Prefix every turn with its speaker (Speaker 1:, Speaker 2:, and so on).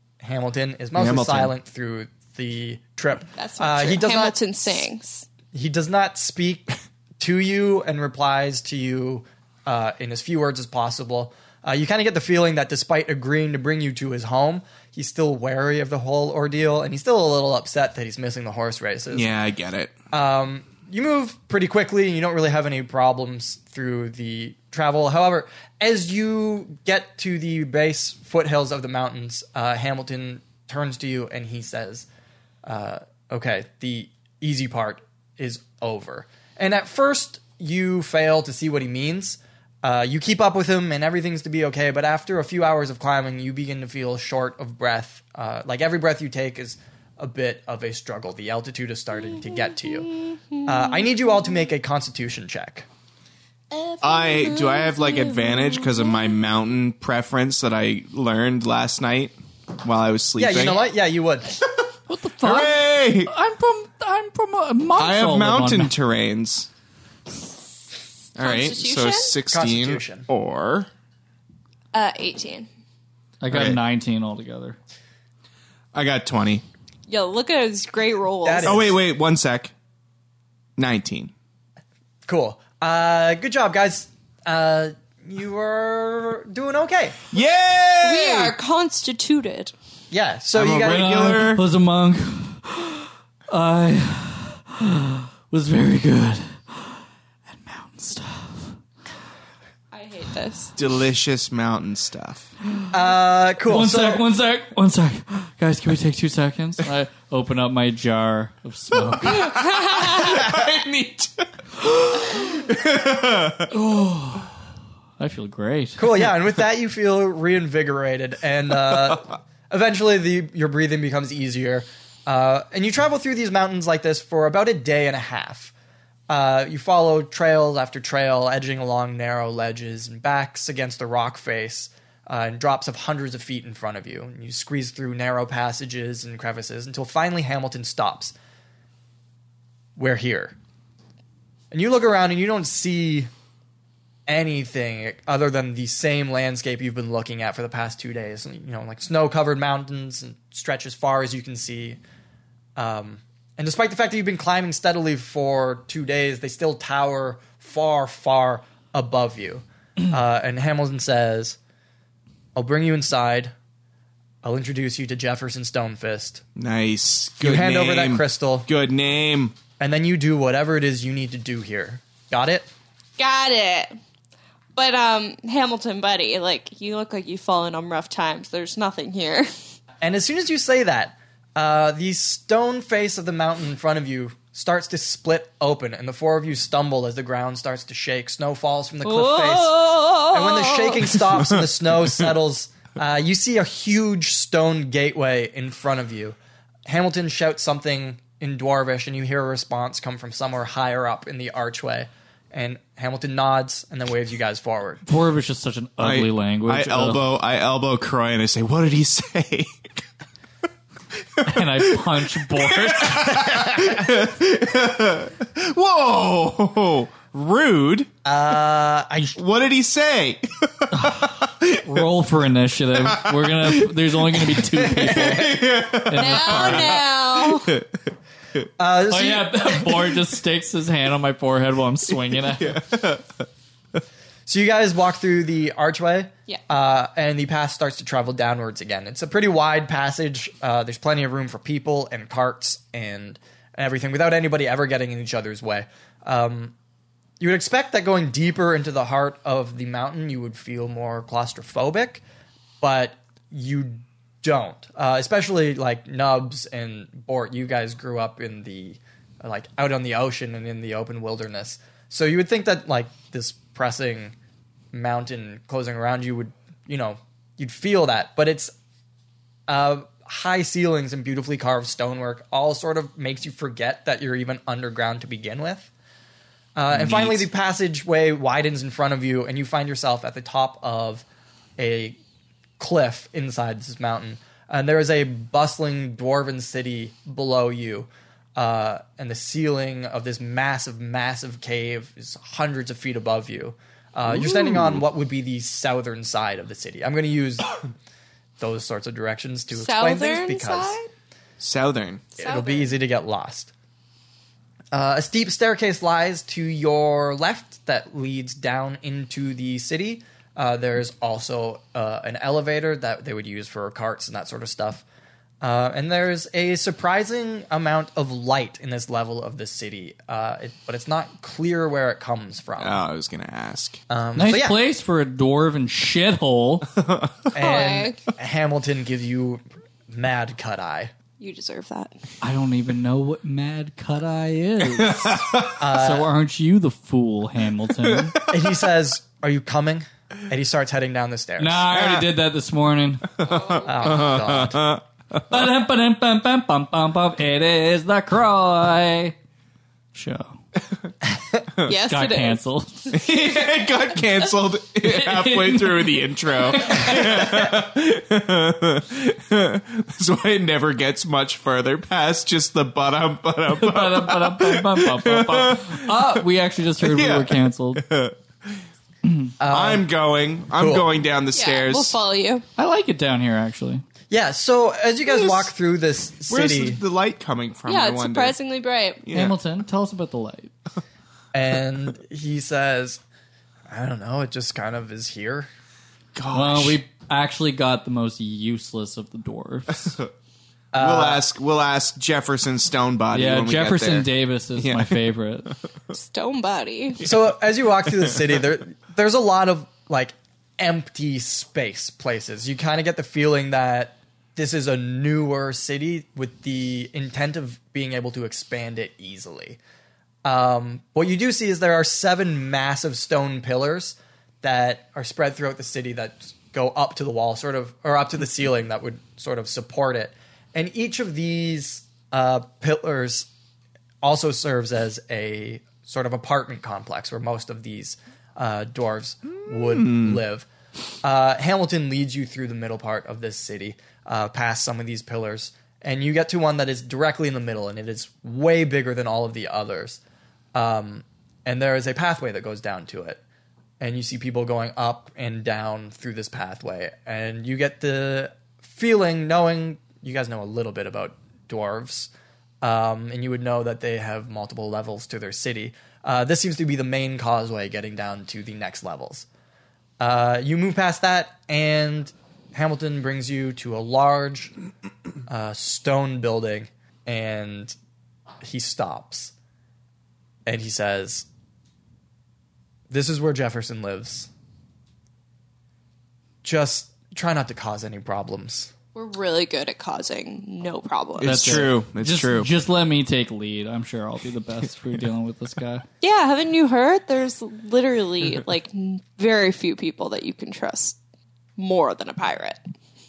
Speaker 1: Hamilton is mostly
Speaker 2: Hamilton.
Speaker 1: silent through the trip.
Speaker 3: That's not true.
Speaker 1: uh, He does
Speaker 3: Hamilton
Speaker 1: not.
Speaker 3: sings.
Speaker 1: He does not speak to you and replies to you uh, in as few words as possible. Uh, you kind of get the feeling that despite agreeing to bring you to his home, he's still wary of the whole ordeal, and he's still a little upset that he's missing the horse races
Speaker 2: yeah, I get it.
Speaker 1: you move pretty quickly and you don't really have any problems through the travel. However, as you get to the base foothills of the mountains, uh, Hamilton turns to you and he says, uh, Okay, the easy part is over. And at first, you fail to see what he means. Uh, you keep up with him and everything's to be okay, but after a few hours of climbing, you begin to feel short of breath. Uh, like every breath you take is a bit of a struggle. The altitude is starting to get to you. Uh, I need you all to make a constitution check.
Speaker 2: I do. I have like advantage because of my mountain preference that I learned last night while I was
Speaker 1: Yeah,
Speaker 2: sleeping.
Speaker 1: you know what? Yeah, you would.
Speaker 4: What the fuck?
Speaker 2: Hooray!
Speaker 4: I'm from I'm from a
Speaker 2: I have mountain terrains. All right, so
Speaker 3: Constitution?
Speaker 2: sixteen
Speaker 1: Constitution.
Speaker 2: or
Speaker 3: Uh, 18.
Speaker 4: I got
Speaker 2: Okay.
Speaker 4: 19 altogether.
Speaker 2: I got twenty.
Speaker 3: Yo, look at his great rolls.
Speaker 1: That is-
Speaker 2: Oh wait, wait, one sec. Nineteen.
Speaker 1: Cool. Uh, good job, guys. Uh, you are doing okay.
Speaker 2: Yay!
Speaker 3: we are constituted.
Speaker 1: Yeah. So
Speaker 2: I'm
Speaker 1: you
Speaker 2: a
Speaker 1: guys.
Speaker 2: regular-
Speaker 4: I
Speaker 2: Killer.
Speaker 4: Uh, was a monk. I was very good at mountain stuff.
Speaker 3: I hate this.
Speaker 2: delicious mountain stuff.
Speaker 1: Uh, cool.
Speaker 4: One
Speaker 1: so,
Speaker 4: sec, one sec, one sec. Guys, can we take two seconds? I open up my jar of smoke.
Speaker 2: I need. To-
Speaker 4: I feel great.
Speaker 1: Cool, yeah. And with that, you feel reinvigorated, and uh, eventually, the your breathing becomes easier. Uh, and you travel through these mountains like this for about a day and a half. Uh, you follow trail after trail, edging along narrow ledges and backs against the rock face, uh, and drops of hundreds of feet in front of you. And you squeeze through narrow passages and crevices until finally Hamilton stops. We're here. And you look around and you don't see anything other than the same landscape you've been looking at for the past two days. You know, like snow covered mountains and stretch as far as you can see. Um, and despite the fact that you've been climbing steadily for two days, they still tower far, far above you. uh, and Hamilton says, I'll bring you inside. I'll introduce you to Jefferson Stonefist.
Speaker 2: Nice.
Speaker 1: You
Speaker 2: Good
Speaker 1: hand
Speaker 2: name.
Speaker 1: over that crystal,
Speaker 2: Good name.
Speaker 1: and then you do whatever it is you need to do here. Got it?
Speaker 3: Got it. But um, Hamilton, buddy, like you look like you've fallen on rough times. There's nothing here.
Speaker 1: And as soon as you say that, uh, the stone face of the mountain in front of you starts to split open, and the four of you stumble as the ground starts to shake. Snow falls from the cliff face.
Speaker 3: Whoa!
Speaker 1: And when the shaking stops and the snow settles, uh, you see a huge stone gateway in front of you. Hamilton shouts something in Dwarvish, and you hear a response come from somewhere higher up in the archway. And Hamilton nods and then waves you guys forward.
Speaker 4: Dwarvish is such an ugly
Speaker 2: I,
Speaker 4: language.
Speaker 2: I
Speaker 1: uh,
Speaker 4: Ugh.
Speaker 2: elbow. I elbow Croy and I say, "What did he say?"
Speaker 4: and I punch Boris.
Speaker 2: Whoa! Rude.
Speaker 1: Uh, I
Speaker 2: What did he say?
Speaker 4: Roll for initiative. We're gonna. There's only gonna be two people.
Speaker 3: Oh no!
Speaker 1: uh, so
Speaker 4: Oh
Speaker 1: you-
Speaker 4: yeah, Boris just sticks his hand on my forehead while I'm swinging it.
Speaker 1: So you guys walk through the archway,
Speaker 3: Yeah.
Speaker 1: uh, and the path starts to travel downwards again. It's a pretty wide passage. Uh, there's plenty of room for people and carts and everything without anybody ever getting in each other's way. Um, you would expect that going deeper into the heart of the mountain, you would feel more claustrophobic, but you don't. Uh, especially like Nubs and Bort, you guys grew up in the like out on the ocean and in the open wilderness, so you would think that like this pressing mountain closing around you would you know you'd feel that, but it's uh, high ceilings and beautifully carved stonework all sort of makes you forget that you're even underground to begin with. Uh, and finally, the passageway widens in front of you, and you find yourself at the top of a cliff inside this mountain. And there is a bustling dwarven city below you. Uh, and the ceiling of this massive, massive cave is hundreds of feet above you. Uh, you're standing on what would be the southern side of the city. I'm going to use those sorts of directions to explain things
Speaker 3: Southern
Speaker 1: because
Speaker 3: side.
Speaker 2: Southern.
Speaker 1: it'll be
Speaker 3: Southern.
Speaker 1: easy to get lost. Uh, a steep staircase lies to your left that leads down into the city. Uh, there's also uh, an elevator that they would use for carts and that sort of stuff. Uh, and there's a surprising amount of light in this level of the city, uh, it, but it's not clear where it comes from.
Speaker 2: Oh, I was gonna ask.
Speaker 1: Um,
Speaker 4: Nice
Speaker 1: so yeah,
Speaker 4: place for a dwarven shithole.
Speaker 1: and Hamilton gives you mad cut eye.
Speaker 3: You deserve that.
Speaker 4: I don't even know what Mad Cut Eye is. so aren't you the fool, Hamilton?
Speaker 1: and he says, "Are you coming?" And he starts heading down the stairs.
Speaker 4: nah, I already did that this morning.
Speaker 1: God.
Speaker 4: Ba-dum, ba-dum, bum, bum, bum, bum, bum. It is the Croy show.
Speaker 3: Yes,
Speaker 4: Got
Speaker 3: it is.
Speaker 4: canceled.
Speaker 2: it got canceled halfway through the intro. That's why it never gets much further past just the but um but um.
Speaker 4: Ba-dum, ba-dum, bum, bum, bum, bum, bum. Ah, we actually just heard we
Speaker 2: Yeah.
Speaker 4: were canceled.
Speaker 2: I'm going. I'm
Speaker 1: cool.
Speaker 2: going down the
Speaker 3: Yeah,
Speaker 2: stairs.
Speaker 3: We'll follow you.
Speaker 4: I like it down here, actually.
Speaker 1: Yeah, so as you guys
Speaker 2: Where's-
Speaker 1: walk through this
Speaker 2: Where's
Speaker 1: city,
Speaker 2: the, the light coming from?
Speaker 3: Yeah,
Speaker 2: I
Speaker 3: it's
Speaker 2: wonder?
Speaker 3: surprisingly bright.
Speaker 2: Yeah.
Speaker 4: Hamilton, tell us about the light.
Speaker 1: and he says, I don't know, it just kind of is here.
Speaker 2: Gosh.
Speaker 4: Well, we actually got the most useless of the dwarves.
Speaker 2: we'll ask. We'll ask Jefferson Stonebody.
Speaker 4: uh, Yeah,
Speaker 2: when we get
Speaker 4: Jefferson
Speaker 2: there.
Speaker 4: Davis is
Speaker 2: Yeah.
Speaker 4: my favorite.
Speaker 3: Stone body.
Speaker 1: So as you walk through the city, there there's a lot of like empty space places. You kind of get the feeling that this is a newer city with the intent of being able to expand it easily. Um, what you do see is there are seven massive stone pillars that are spread throughout the city that go up to the wall, sort of, or up to the ceiling that would sort of support it. And each of these uh, pillars also serves as a sort of apartment complex where most of these uh, dwarves would live. Uh, Hamilton leads you through the middle part of this city, uh, past some of these pillars, and you get to one that is directly in the middle, and it is way bigger than all of the others. Um, and there is a pathway that goes down to it, and you see people going up and down through this pathway, and you get the feeling, knowing you guys know a little bit about dwarves, um, and you would know that they have multiple levels to their city. Uh, this seems to be the main causeway getting down to the next levels. Uh, you move past that, and Hamilton brings you to a large uh, stone building, and he stops and he says, This is where Jefferson lives. Just try not to cause any problems.
Speaker 3: We're really good at causing no problems.
Speaker 2: It's true. It's
Speaker 4: just,
Speaker 2: true.
Speaker 4: Just let me take lead. I'm sure I'll be the best for dealing with this guy.
Speaker 3: yeah, haven't you heard? There's literally like n- very few people that you can trust more than a pirate.